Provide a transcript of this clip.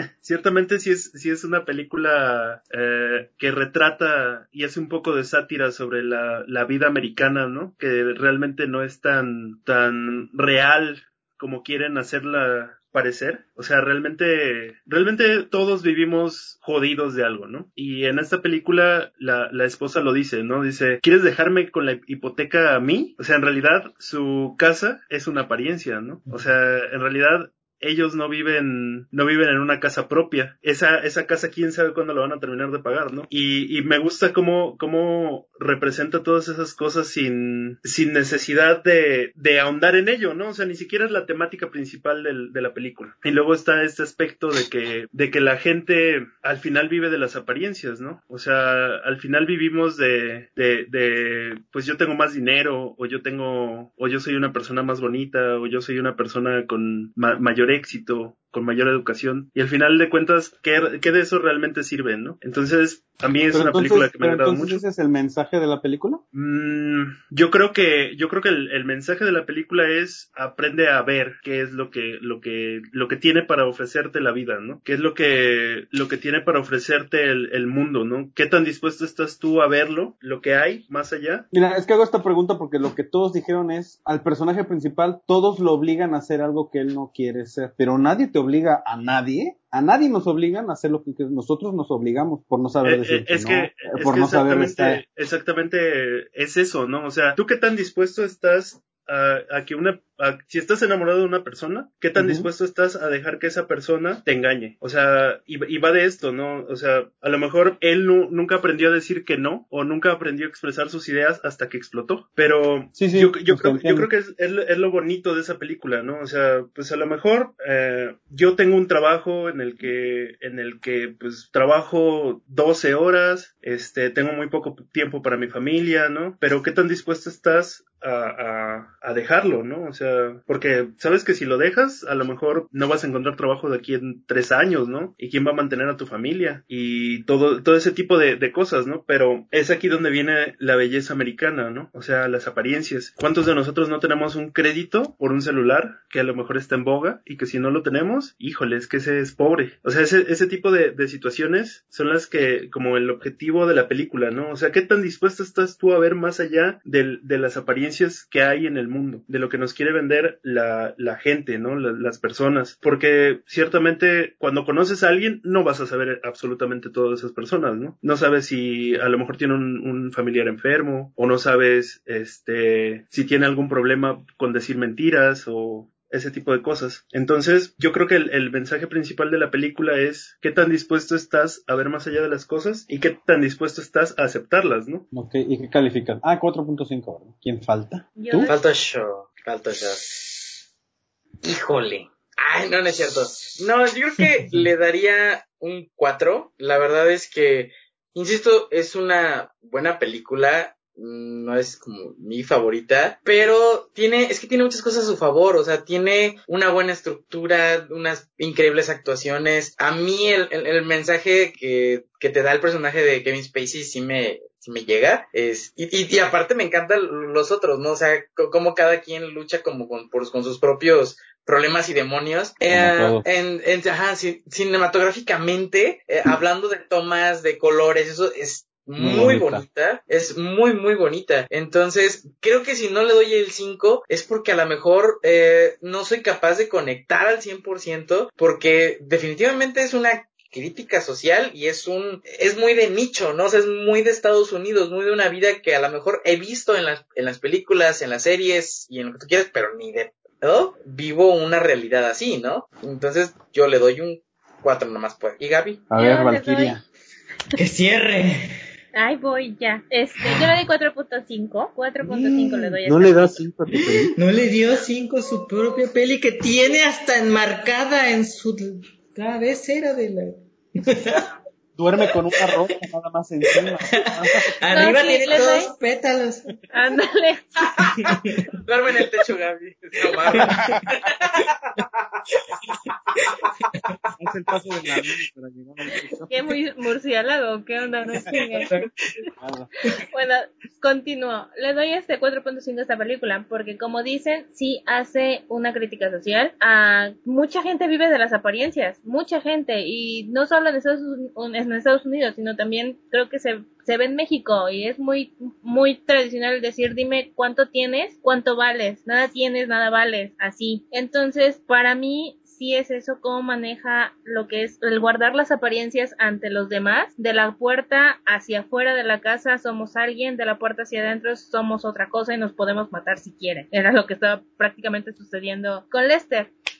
ciertamente sí es, sí es una película eh, que retrata y hace un poco de sátira sobre la, la vida americana, ¿no? Que realmente no es tan, tan real como quieren hacerla parecer. O sea, realmente, realmente todos vivimos jodidos de algo, ¿no? Y en esta película la, la esposa lo dice, ¿no? Dice, ¿quieres dejarme con la hipoteca a mí? O sea, en realidad su casa es una apariencia, ¿no? O sea, en realidad ellos no viven, no viven en una casa propia. Esa, esa casa, quién sabe cuándo la van a terminar de pagar, ¿no? Y, y me gusta cómo, cómo representa todas esas cosas sin, sin necesidad de, de ahondar en ello, ¿no? O sea, ni siquiera es la temática principal del, de la película. Y luego está este aspecto de que, de que la gente al final vive de las apariencias, ¿no? O sea, al final vivimos de, de, pues yo tengo más dinero, o yo tengo, o yo soy una persona más bonita, o yo soy una persona con ma mayor éxito con mayor educación y al final de cuentas, ¿qué, qué de eso realmente sirve, no? Entonces, a mí es una película que me agrada mucho. ¿Ese es el mensaje de la película? Mm, yo creo que, yo creo que el, el, mensaje de la película es aprende a ver qué es lo que, lo que, lo que tiene para ofrecerte la vida, ¿no? ¿Qué es lo que, lo que tiene para ofrecerte el, el mundo, ¿no? ¿Qué tan dispuesto estás tú a verlo, lo que hay más allá? Mira, es que hago esta pregunta porque lo que todos dijeron es, al personaje principal, todos lo obligan a hacer algo que él no quiere ser, pero nadie te obliga a nadie a nadie nos obligan a hacer lo que nosotros nos obligamos por no saber eh, decir eh, es que, no, es por que no saber exactamente, exactamente es eso, ¿no? O sea, ¿tú qué tan dispuesto estás a, a que una a, si estás enamorado de una persona, ¿qué tan dispuesto estás a dejar que esa persona te engañe? O sea, y, y va de esto, ¿no? O sea, a lo mejor él nu- nunca aprendió a decir que no, o nunca aprendió a expresar sus ideas hasta que explotó. Pero Sí, sí, yo, yo creo, yo creo que es, es, lo- es lo bonito de esa película, ¿no? O sea, pues a lo mejor eh, yo tengo un trabajo en el que, en el que pues trabajo 12 horas, este, tengo muy poco tiempo para mi familia, ¿no? Pero qué tan dispuesto estás a, a, a dejarlo, ¿no? O sea, porque sabes que si lo dejas, a lo mejor no vas a encontrar trabajo de aquí en tres años, ¿no? ¿Y quién va a mantener a tu familia? Y todo, todo ese tipo de, de cosas, ¿no? Pero es aquí donde viene la belleza americana, ¿no? O sea, las apariencias. ¿Cuántos de nosotros no tenemos un crédito por un celular que a lo mejor está en boga y que si no lo tenemos, híjole, es que ese es pobre. O sea, ese, ese tipo de, de situaciones son las que, como el objetivo de la película, ¿no? O sea, ¿qué tan dispuesto estás tú a ver más allá del- de las apariencias que hay en el mundo? De lo que nos quiere la, gente, ¿no? La- las personas. Porque ciertamente cuando conoces a alguien no vas a saber absolutamente todas esas personas, ¿no? No sabes si a lo mejor tiene un, un familiar enfermo o no sabes, este, si tiene algún problema con decir mentiras o ese tipo de cosas. Entonces, yo creo que el, el mensaje principal de la película es qué tan dispuesto estás a ver más allá de las cosas y qué tan dispuesto estás a aceptarlas, ¿no? Ok, ¿y qué califican? Ah, 4.5, ¿verdad? ¿Quién falta? Yo ¿Tú? Falta show, falta show. Híjole. Ay, no, no es cierto. No, yo creo que le daría un 4. La verdad es que, insisto, es una buena película. Mm, No es como mi favorita, pero tiene, es que tiene muchas cosas a su favor, o sea, tiene una buena estructura, unas increíbles actuaciones. A mí el, el, el mensaje que, que te da el personaje de Kevin Spacey sí me, sí me llega. Es, y, y, y aparte me encantan los otros, ¿no? O sea, cómo cada quien lucha como con, por- con sus propios problemas y demonios. Eh, en, en- ajá, ci- cinematográficamente, eh, hablando de tomas, de colores, eso es Muy bonita. bonita. es muy, muy bonita. Entonces, creo que si no le doy el 5 es porque a lo mejor eh, no soy capaz de conectar al 100% porque definitivamente es una crítica social y es un es muy de nicho, ¿no? O sea, es muy de Estados Unidos, muy de una vida que a lo mejor he visto en las en las películas, en las series y en lo que tú quieras, pero ni de pedo vivo una realidad así, ¿no? Entonces, yo le doy un 4 nomás pues. ¿Y Gaby? A ver, Valkyria. Que cierre. Ay, voy ya. Este, yo le doy 4.5. 4.5 le doy a No esta le película. 5 a tu película. No le dio 5 a su propia peli que tiene hasta enmarcada en su cabecera de la... Duerme con una rosa nada más encima. Arriba sí, tiene le todos doy. pétalos. Ándale. Duerme en el techo, Gaby. Es el paso de la para. Qué muy murciélago. ¿Qué onda? No. Bueno, continúo. Le doy este 4.5 a esta película porque como dicen, sí hace una crítica social. Mucha gente vive de las apariencias, mucha gente y no solo en Estados, en Estados Unidos, sino también creo que se se ve en México y es muy muy tradicional decir dime cuánto tienes, cuánto vales, nada tienes, nada vales, así. Entonces, para mí sí es eso cómo maneja lo que es el guardar las apariencias ante los demás. De la puerta hacia afuera de la casa somos alguien, de la puerta hacia adentro somos otra cosa y nos podemos matar si quieren. Era lo que estaba prácticamente sucediendo con Lester.